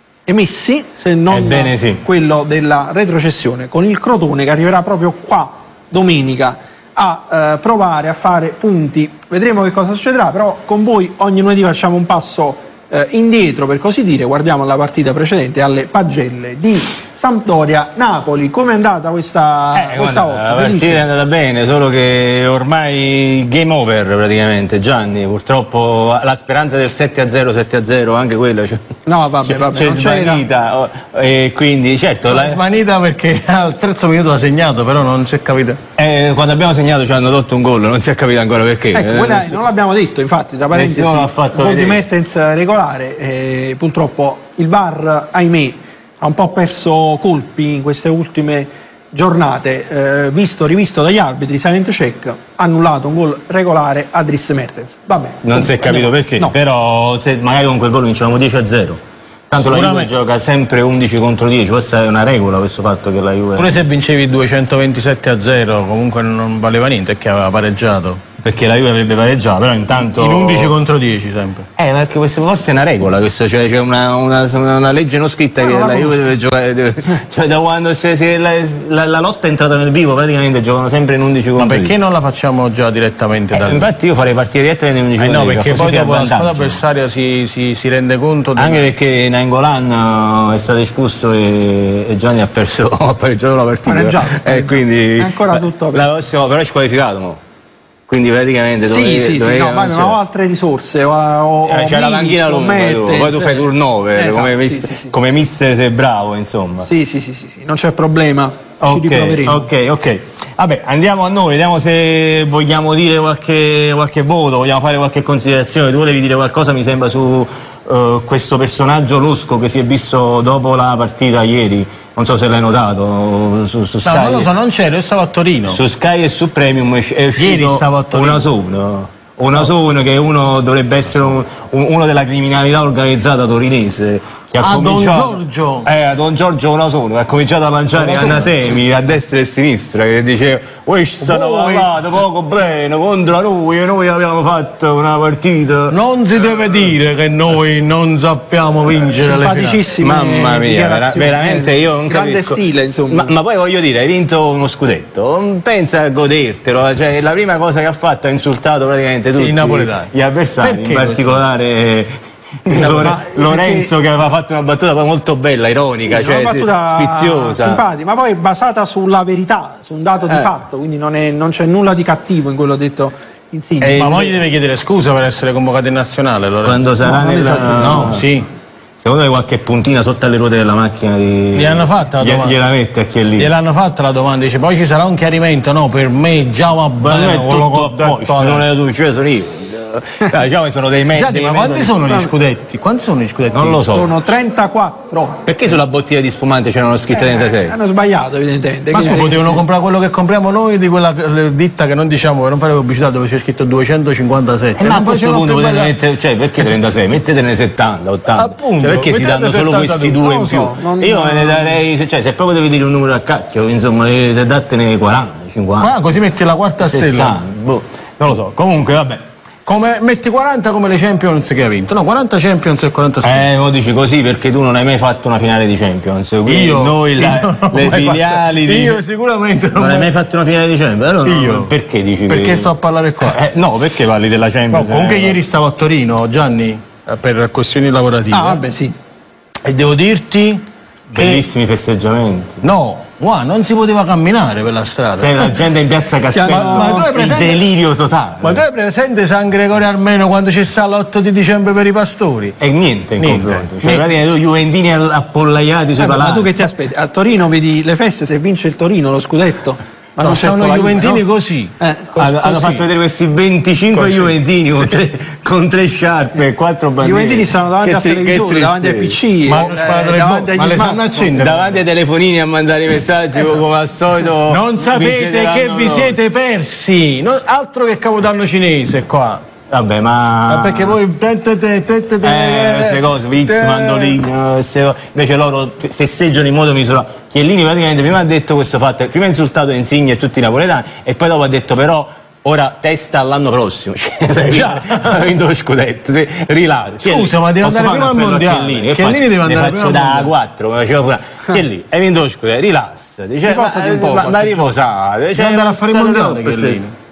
emessi, se non Ebbene, sì. quello della retrocessione, con il Crotone che arriverà proprio qua domenica a eh, provare a fare punti. Vedremo che cosa succederà, però con voi ogni lunedì facciamo un passo eh, indietro, per così dire, guardiamo la partita precedente alle pagelle di Sampdoria-Napoli. Come è andata questa, eh, questa volta? La partita è andata bene, solo che ormai game over praticamente, Gianni. Purtroppo la speranza del 7-0, 7-0, anche quella cioè, no, vabbè, vabbè, c'è svanita. Oh, e quindi, certo, la... svanita perché al terzo minuto ha segnato, però non si è capito. Eh, quando abbiamo segnato ci hanno tolto un gol, non si è capito ancora perché. Ecco, eh, non l'abbiamo detto, infatti, tra parentesi, un gol di Mertens regolare, eh, purtroppo il VAR, ahimè, ha un po' perso colpi in queste ultime giornate, eh, visto rivisto dagli arbitri, silent check, annullato un gol regolare a Driss Mertens. Vabbè, non si è capito perché, no. però se magari con quel gol vincevamo 10 a 0. Tanto la Juve gioca sempre 11 contro 10, questa è una regola questo fatto che la Juve... Pure se vincevi 227 a 0 comunque non valeva niente perché aveva pareggiato perché la Juve avrebbe pareggiato, però intanto... In 11 contro 10 sempre. Eh, ma questo forse è una regola, questo, cioè c'è una, una, una, legge non scritta no, che la, la Juve deve giocare... Deve, cioè da quando si, si, la, la, la, lotta è entrata nel vivo praticamente giocano sempre in 11 contro 10. Ma perché non la facciamo già direttamente eh, da Infatti io farei partire direttamente in 11 eh, contro 10. No, perché poi dopo la squadra avversaria si, si, si, rende conto... Anche perché Nangolan è stato espulso e, e Gianni ha perso, ha pareggiato la partita. Pareggiato. Eh, quindi... È ancora tutto... La prossima, però è squalificato. Mo. Quindi praticamente sì, dovevi, sì, dovevi, sì, no, ma non ho altre risorse. O, o, eh, c'è la panchina lunga, poi tu fai turnover esatto, come, mis, sì, sì, come mister sei bravo, insomma. Sì, sì, sì, sì, sì non c'è problema. Ci okay, ok, ok. Vabbè, andiamo a noi, vediamo se vogliamo dire qualche, qualche voto, vogliamo fare qualche considerazione. Tu volevi dire qualcosa, mi sembra, su uh, questo personaggio losco che si è visto dopo la partita ieri non so se l'hai notato su, su Sky. No, non lo so, non c'ero, io stavo a Torino. Su Sky e su Premium è uscito una Sono. Una Sono che uno dovrebbe essere un, uno della criminalità organizzata torinese che ha a Don Giorgio. Eh, a Don Giorgio una sola ha cominciato a lanciare anatemi a destra e a sinistra che diceva questa hanno parlato poco bene contro noi e noi abbiamo fatto una partita. Non si deve dire che noi non sappiamo vincere le finali. mamma mia vera, veramente io non grande capisco. stile insomma. Ma, ma, poi voglio dire hai vinto uno scudetto pensa a godertelo cioè, la prima cosa che ha fatto ha insultato praticamente tutti sì, gli avversari Perché in particolare Lore, Lorenzo che aveva fatto una battuta molto bella, ironica, sì, cioè spiziosa. Simpatica, ma poi basata sulla verità, su un dato eh. di fatto, quindi non, è, non, c'è nulla di cattivo in quello detto in sintesi. ma poi gli deve chiedere scusa per essere convocato in nazionale. Lorenzo. Quando sarà no, nella... no, sì. Secondo me qualche puntina sotto alle ruote della macchina di... Gliel'hanno fatta la domanda. Gliela mette a chi è lì. Gliel'hanno fatta la domanda, dice poi ci sarà un chiarimento, no, per me già va bene. È tutto a posto, non è tu, cioè sono io. Ah, diciamo che sono dei mezzi. ma quanti sono gli scudetti? Quanti sono gli scudetti? Non lo so. Sono 34. Perché sulla bottiglia di spumante c'erano scritte eh, 36? Hanno sbagliato, evidentemente. Ma scusa, potevano comprare quello che compriamo noi di quella ditta che non diciamo, che non fare pubblicità dove c'è scritto 257. Eh, ma a questo punto potete mettere, cioè perché 36? Mettetene 70, 80. Appunto. Cioè, perché si danno solo questi due in più? Io me ne darei, cioè se proprio devi dire un numero a cacchio, insomma, dattene 40, 50. Ah, così metti la quarta 60, stella. Boh, non lo so. Comunque, vabbè. Come, metti 40 come le Champions che ha vinto, no 40 Champions e 40 stelle. Eh, lo dici così perché tu non hai mai fatto una finale di Champions. Io, noi la, io le filiali di... Io sicuramente non, non hai mai fatto una finale di Champions. Allora, io. No, perché dici Perché che... sto a parlare qua? Eh, no, perché parli della Champions? No, comunque eh, ieri stavo a Torino, Gianni, eh, per questioni lavorative. Ah, vabbè, sì. E devo dirti Bellissimi festeggiamenti. No, Wow, non si poteva camminare per la strada. C'è la gente in piazza Castello. Ma, ma tu hai presente, il delirio totale. Ma tu hai presente San Gregorio Armeno quando ci sta l'8 di dicembre per i pastori? E niente in niente. confronto. Cioè, praticamente Juventini appollaiati sui eh, palazzi. Ma tu che ti aspetti? A Torino vedi le feste se vince il Torino, lo scudetto? Ma No, non certo stanno la i Juve, Juventini no? così. Eh, Cos- hanno, così. fatto vedere questi 25 Così. Juventini con tre, con tre sciarpe e quattro I bandiere. Juventini stanno davanti Che al televisore, davanti al tristezza. PC, Ma eh, hanno sparato le davanti agli ma smartphone. accendere? davanti ai telefonini a mandare i messaggi come al solito Non sapete che vi siete persi. No- altro che Capodanno cinese qua. vabbè ma Ma perché voi. te- te- te- te- te- eh, queste cose, te- mandolino, queste cose. invece loro fe- festeggiano in modo misurato. Chiellini praticamente prima ha detto questo fatto, prima ha insultato Insigne e tutti i napoletani e poi dopo ha detto però ora testa all'anno prossimo. Cioè, Già. ha vinto lo scudetto, rilasso. Scusa, ma Posso andare prima al mondiale. Chiellini, che Chiellini deve andare faccio prima da mondiale. 4 come faceva prima. Chiellini, hai vinto lo scudetto, rilassati. Cioè, Riposati un po', ma, ma qualche riposate. Cioè, andare a fare il mondiale, Chiellini.